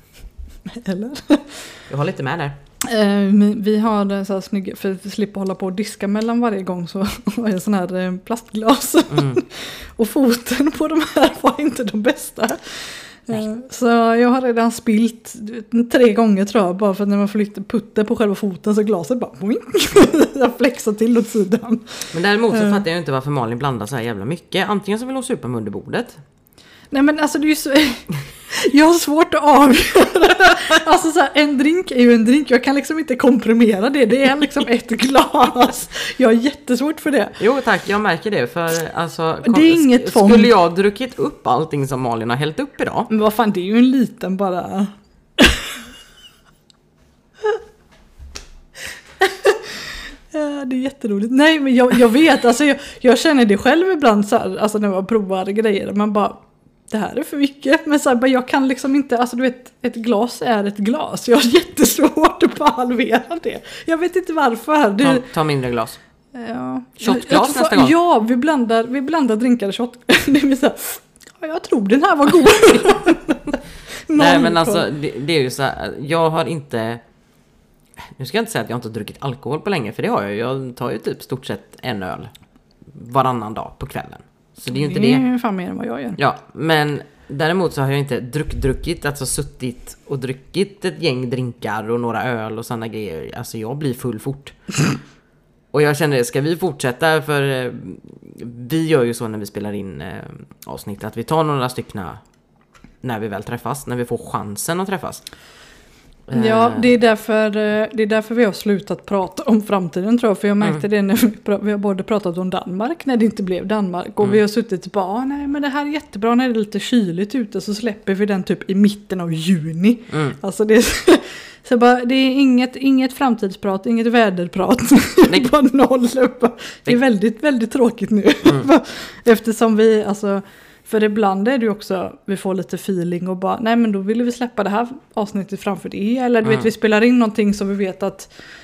Eller? jag håller inte med där. Eh, men vi har en sån här snygg, för att slippa hålla på och diska mellan varje gång så var en sån här eh, plastglas. Mm. och foten på de här var inte de bästa. Eh, Så jag har redan spilt du vet, tre gånger tror jag, bara för att när man flyttar putter på själva foten så glaset bara boing. Jag flexar till åt sidan. Men däremot så Eh. fattar jag inte varför Malin blandar så här jävla mycket. Antingen så vill hon supa mig under bordet. Nej men alltså det är ju så... Jag har svårt att avgöra. Alltså så här, en drink är ju en drink. Jag kan liksom inte komprimera det. Det är liksom ett glas. Jag har jättesvårt för det. Jo tack, jag märker det för alltså Det är inget tvång. Skulle jag druckit upp allting som Malin har hällt upp idag? Men vad fan, det är ju en liten bara... det är jätteroligt. Nej men jag, jag vet, alltså jag, jag känner det själv ibland så här, alltså när man provar grejer. Man bara, det här är för mycket. Men så här, bara, jag kan liksom inte, alltså du vet, ett glas är ett glas. Jag har jättesvårt att bara halvera det. Jag vet inte varför. Det, Ta, ta mindre glas. Eh, Ja. Shotglas Jag tror- nästa gång. Ja, vi blandar, vi blandar drinkar och shot. Det blir så här, ja, jag tror den här var god. Nej Någon men koll. alltså det, det är ju så här, jag har inte... Nu ska jag inte säga att jag inte har druckit alkohol på länge, för det har jag ju. Jag tar ju typ stort sett en öl varannan dag på kvällen. Så det är ju inte Det det. är ju fan mer än vad jag gör. Ja, men däremot så har jag inte druck, druckit, alltså suttit och druckit ett gäng drinkar och några öl och sådana grejer. Alltså jag blir full fort. och jag känner, ska vi fortsätta? För eh, vi gör ju så när vi spelar in eh, avsnitt att vi tar några stycken när vi väl träffas, när vi får chansen att träffas. Eh, Ja, det är, därför, eh, det är därför vi har slutat prata om framtiden tror jag. För jag märkte Mm. det när vi, pra- vi har både pratat om Danmark när det inte blev Danmark. Och Mm. vi har suttit och bara, "Ah, nej men det här är jättebra när det är lite kyligt ute. Så släpper vi den typ i mitten av juni. Mm. Alltså det är, så bara, det är inget, inget framtidsprat, inget väderprat. Nej. Bara noll. Bara, Det är Nej. väldigt, väldigt tråkigt nu. mm. Eftersom vi, alltså, för ibland är det ju också, vi får lite feeling och bara, nej men då ville vi släppa det här avsnittet framför det. Eller du Mm. vet, vi spelar in någonting som vi vet att,